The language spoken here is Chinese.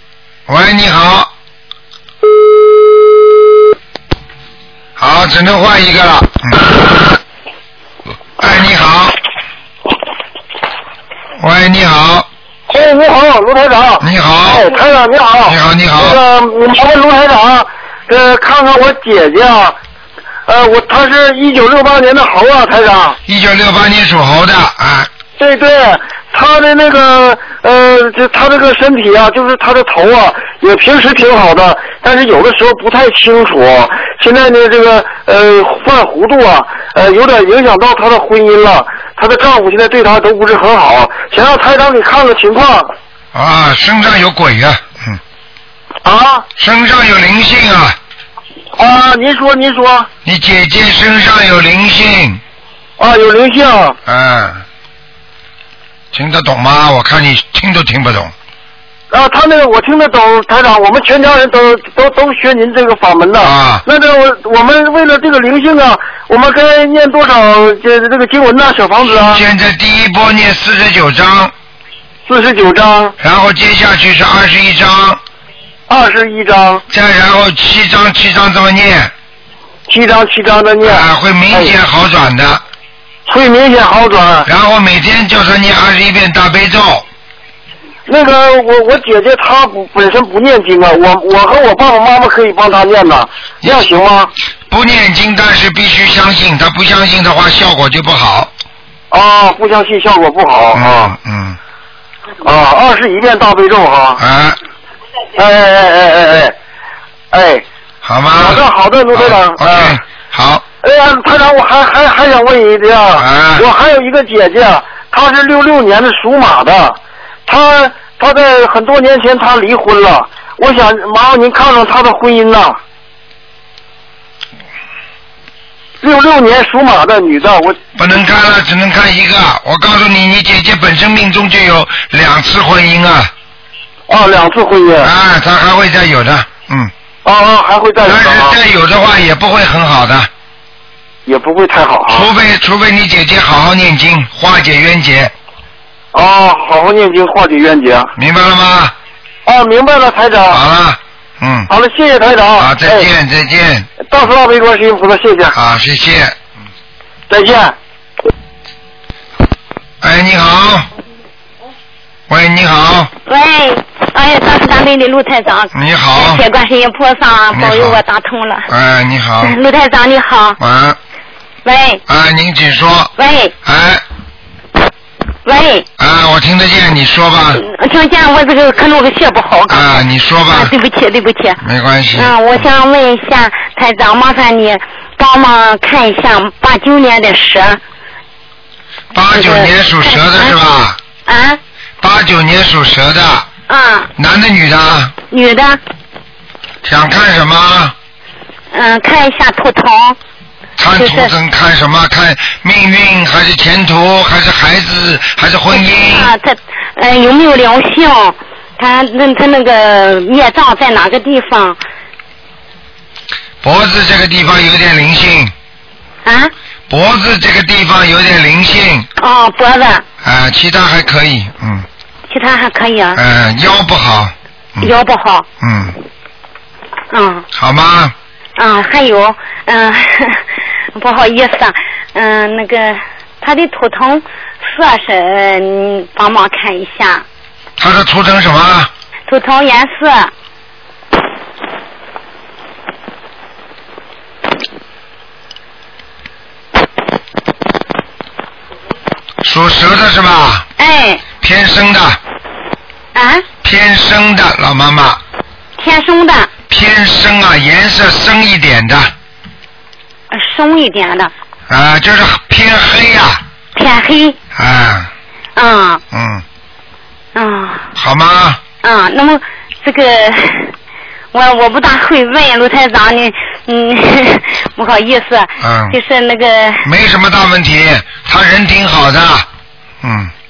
喂，你好。好，只能换一个了。嗯哎，你好。喂，你好，哎，你好，卢台长。你好哎，台长你好。你好你好那个，麻烦卢台长，呃，看看我姐姐啊，呃，我她是一九六八年的猴啊，台长。一九六八年属猴的啊，对对，她的那个呃，就她这个身体啊，就是她的头啊，也平时挺好的，但是有的时候不太清楚。现在呢，这个呃犯糊涂啊，呃，有点影响到她的婚姻了。她的丈夫现在对她都不是很好，想让台长给看看情况啊，身上有鬼啊，嗯，啊。身上有灵性啊，啊，您说您说你姐姐身上有灵性，啊，有灵性啊，听得懂吗？我看你听都听不懂。啊，他那个我听得懂，台长，我们全家人都都都学您这个法门的。啊那这我我们为了这个灵性啊，我们该念多少这这个经文呐、小房子啊，现在第一波念四十九章，四十九章，然后接下去是二十一章，二十一章，再然后七章七章这么念，七章七章的念，哎啊，会明显好转的。会明显好转。然后每天叫他念二十一遍大悲咒，那个我我姐姐她不本身不念经啊，我我和我爸爸妈妈可以帮她念的，这样行吗？不念经，但是必须相信，他不相信的话，效果就不好。啊，不相信效果不好啊嗯嗯啊！二十一遍大悲咒哈，啊，哎哎哎哎哎哎哎，好吗？好的好的卢队长啊好 OK，好，哎呀，台长，我还还还想问一下，啊我还有一个姐姐，她是六六年的属马的，她她在很多年前她离婚了，我想麻烦您看看她的婚姻呐。六六年属马的女的，我不能看了，只能看一个。我告诉你，你姐姐本身命中就有两次婚姻啊，啊两次婚姻，啊啊，她还会再有的，嗯，啊还会再有但的啊是，再有的话也不会很好的，也不会太好啊。除非除非你姐姐好好念经，化解冤结，啊，好好念经化解冤结。啊，明白了吗？哦明白了，台长。好了，嗯，好了，谢谢台长。好，再见再见，哎。大慈大悲观世音菩萨，谢谢。好，谢谢。再见。哎，你好，喂，你好，喂，哎呀，大慈大悲的陆台长，你好感，谢观世音菩萨你好保佑我打通了。哎，你好，陆台长你好，晚安，喂哎，您请说，喂哎喂，嗯哎，我听得见，你说吧，听见哎我这个可能我血不好，刚才啊，你说啊吧，对不起对不起，没关系，嗯，我想问一下台长，麻烦你帮忙看一下八九年的蛇八九年属蛇的是吧？啊八九年属蛇的，啊，男的女的？女的，想看什么？嗯，看一下图腾，看图腾看什么？看命运还是前途还是孩子还是婚啊姻？，他呃有没有灵性？他那他那个孽障在哪个地方？脖子这个地方有点灵性，啊？脖子这个地方有点灵性，哦，脖子，啊，其他还可以，嗯，其他还可以啊，呃，腰不好，嗯腰不好，嗯，嗯好吗？嗯，还有，嗯， 不好意思啊，嗯，那个他的图腾色是，呃你帮忙看一下，他的图腾什么？图腾颜色，属蛇的是吧？哎，偏生的，啊，偏生的老妈妈，天生的，偏生啊，颜色深一点的，啊、呃深一点的，就是偏黑哎呀、偏黑，啊，嗯嗯，嗯好吗？嗯，那么这个。 我我不大会问卢台长，你 嗯，不好意思，嗯就是那个没什么大问题，他人挺好的，嗯，